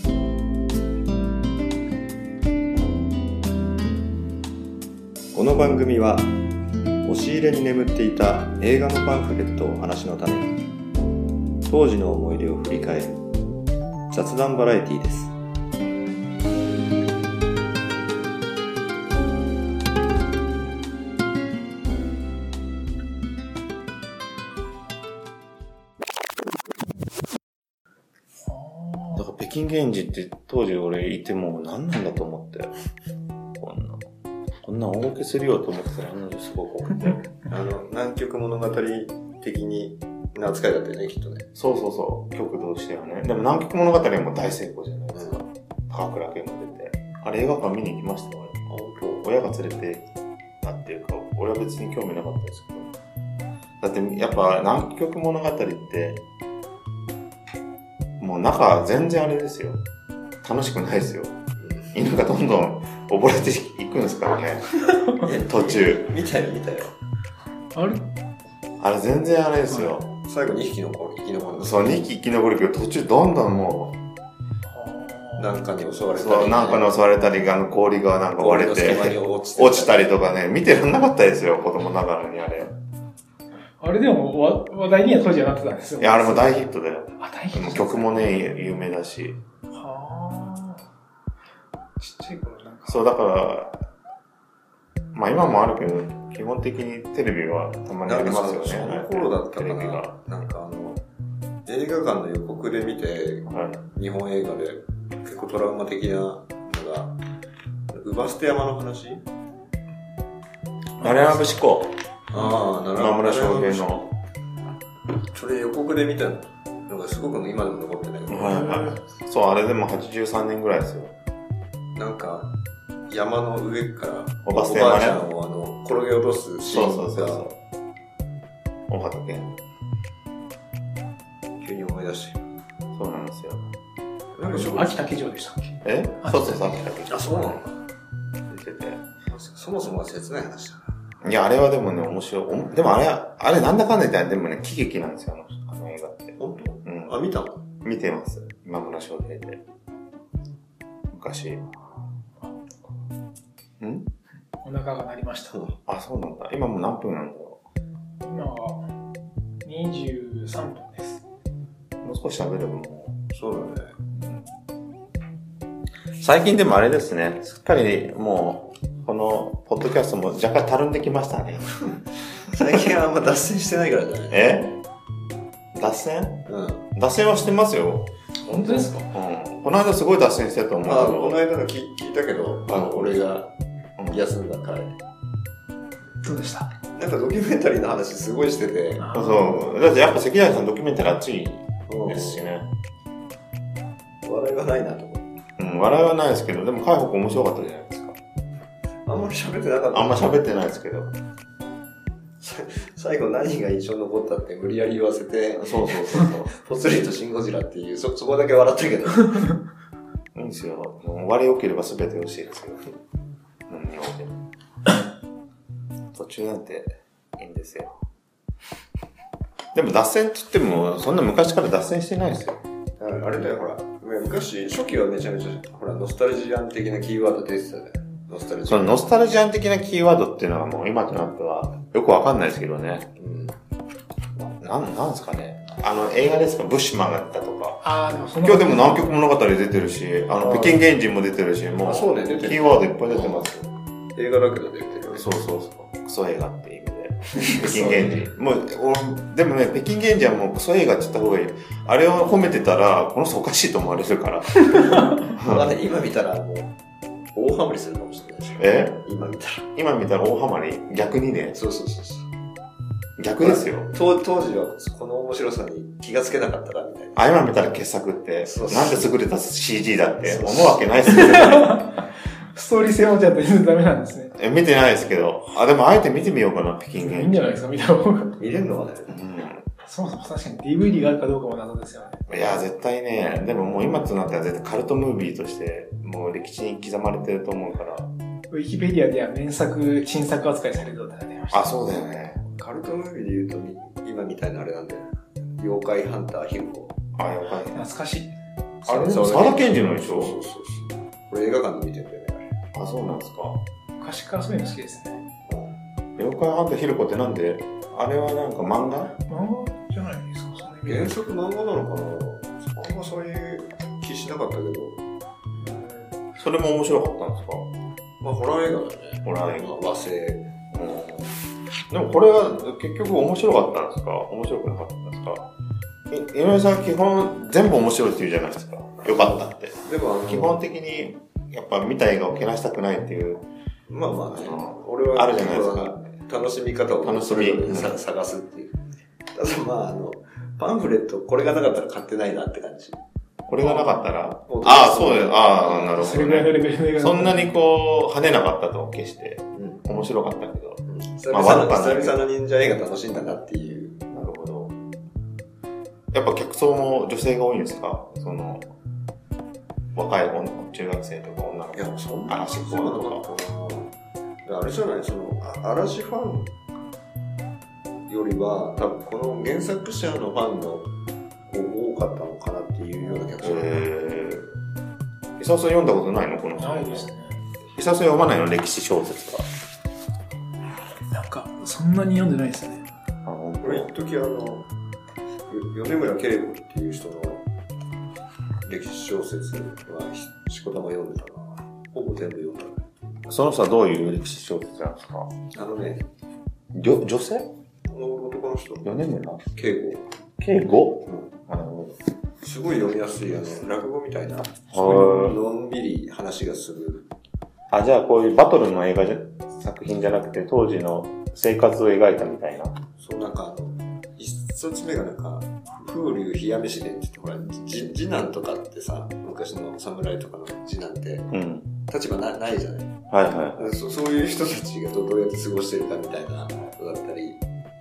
この番組は押し入れに眠っていた映画のパンフレットを話の種に当時の思い出を振り返る雑談バラエティーですだから北京源氏って当時俺いてもう何なんだと思って。こんな、こんな大受けするよと思ってたらあんなのすごく多くて。 あの、南極物語的に扱いだったよね、きっとね。そうそうそう、曲同士だよね。でも南極物語はもう大成功じゃないですか。高倉健も出て。あれ映画館見に行きましたよ俺。親が連れてなっていうか、俺は別に興味なかったですけど。だってやっぱ南極物語って、もう中全然あれですよ。楽しくないですよ。犬がどんどん溺れていくんですから ね。途中。見たよ、見たよ。あれあれ全然あれですよ。最後に生き残る、生き残る。そう、2匹生き残るけど途中どんどんもう、なんかに襲われたり、そう、なんかに襲われたり、あの、氷がなんか割れ氷の隙間にて、落ちて落ちたりとかね、見てらんなかったですよ、子供ながらにあれ。あれでもわ話題には当時はなってたんですよ。いや、あれも大ヒットだよ。あ、大で変も曲もね、有名だし。はあ。ちっちゃい頃なんか。そう、だから、まあ今もあるけど、基本的にテレビはたまにありますよね。なんかその頃だったかテレビが。なは。なんかあの、映画館の予告で見て、日本映画で結構トラウマ的なのが、ウバステ山の話い。なれはぶしこ。ああ、なるほど。野村翔平の。それ予告で見たのがすごく今でも残ってないけど、はいはい。そう、あれでも83年ぐらいですよ。なんか、山の上から、おばあおばあちちゃゃんんをあの転げ落とすシーそンうがそうそうそう。大畑健。急に思い出して。そうなんですよ。なんかちょっと秋田城でしたっけえそうそうそう、大畑健あ、そうなのか出てて。そもそもは切ない話だな。いや、あれはでもね、面白い。おでもあれ、あれなんだかんだ言ったら、でもね、喜劇なんですよ、あの人あの映画って。本うん当。あ、見たの見てます。今村翔平で。昔。んお腹が鳴りました。あ、そうなんだ。今もう何分なんだろ今は23分です。う。もう少し喋ればもそうだね。う。最近でもあれですね、すっかりもう、この、ポッドキャストも若干たるんできましたね。最近あんま脱線してないからじゃないえ脱線うん。脱線はしてますよ。本当ですかうん。この間すごい脱線してたと思うけまあ、このど。間の聞聞いたけど、あの、俺がうん休んだ回。どうでしたなんかドキュメンタリーの話すごいしてて、そう。だってやっぱ関谷さんドキュメンタリー熱いうんですしね。笑いがないなと思って。うん、笑いはないですけど、でも海北面白かったじゃないですか。あんまり喋ってなかった。あんま喋ってないですけど。最後何が印象に残ったって無理やり言わせて、そうそうそうそ ぽつりとシンゴジラっていう、そ、そこだけ笑ったけど。う。いいんですよ。もう終わり良ければ全て欲しいですよ。うん、よ途中なんていいんですよ。でも脱線って言っても、そんな昔から脱線してないですよ。ああれだよ、ほら。昔、初期はめちゃめちゃ、ほら、ノスタルジアン的なキーワード出てたね。ノスタルジそアのン。ノスタルジアン的なキーワードっていうのはもう今となってはよくわかんないですけどね。うん。なん、なんですかね。あの映画ですかブッシュマンがやったとか。ああ、でもその今日でも南極物語出てるし、あの、はい北京原人も出てるし、もあう、そうね出てるキーワードいっぱい出てますよ。映画だけど出てるよね。そうそうそう。クソ映画って意味で。北京原人。もう、俺でもね、北京原人はもうクソ映画って言った方がいい。あれを褒めてたら、この人おかしいと思われるから。 まあね、今見たらもう、大ハマりするかもしれないし。え今見たら。今見たら大ハマり。逆にね、そうそうそうそう逆ですよ。当。当時はこの面白さに気がつけなかったな、みたいな。あ、今見たら傑作ってそう、そうなんで優れた CG だってそうそう思うわけないですけど ね。ストーリー性もちゃんと全然ダメなんですね。え見てないですけど。あ、でもあえて見てみようかな、北京い原いん人。じゃないですか、見た方が。見れるのはね。うんそもそも確かに DVD があるかどうかも謎ですよね。いや、絶対ね、でももう今となっては絶対カルトムービーとして、もう歴史に刻まれてると思うから。ウィキペディアでは名作、新作扱いされるとなってました。あ、そうだよね。カルトムービーで言うとみ、今今みたいなあれなんだよ。妖怪ハンターヒルコ。あ、やばい。懐かしい。あれ、そう佐田健二のでしそうそょうそうそう。俺映画館で見てんだよね。あ、そうなんですか。昔からそういうの好きですね。妖怪ハンターヒルコってなんであれはなんか漫画漫画じゃないですか、そのあイれメー原ジ。作漫画なのかなあんまそういう気しなかったけど、それも面白かったんですかまあホラー映画だね。ホラー映画まあ和製。でもこれは結局面白かったんですか面白くなかったんですかい井上さん基本全部面白いって言うじゃないですか。よかったって。でもあの基本的にやっぱ見た映画をけなしたくないっていう。まあまあねうん、俺はあるじゃないですか僕は楽しみ方を楽しそみれぞれさ探すっていう。ただまあ、あの、パンフレット、これがなかったら買ってないなって感じ。これがなかったらうん、ああ、そうです。ああ、なるそほれど、ぐらいのね。レベルの映画そんなにこう、跳ねなかったと決して、うん。面白かったけど。久まあ々の、悪くはない久々の忍者映画楽しんだなっていう。なるほど。やっぱ客層も女性が多いんですかその、若い女の子、中学生とか女の子。そん嵐ファンとか。あれじゃない、その、あ嵐ファンよりは、多分この原作者のファンの方が多かったのかなっていうようなへ客層え。伊沢さん読んだことないのこの人。ないですね。伊沢さん読まないの歴史小説か。なんか、そんなに読んでないですね。あ、ほんこれ一時あのよ米村慶子っていう人の歴史小説はひしこたま読んでたなほぼ全部読んだねその人はどういう歴史小説なんですかあのね女女性この男の人 ?4 年目な慶計 5? 子、うなるほん、すごい読みやすいあの落語みたいなど。のんびり話がするあ、じゃあこういうバトルの映画じゃ作品じゃなくて、当時の生活を描いたみたいな。そうなんかあの一冊目がなんか風流冷や飯伝って言ってほらじ次男とかってさ昔の侍とかの次男ってうん。立場なないじゃないはいはい。そそういう人たちがどどうやって過ごしてるかみたいなのだったり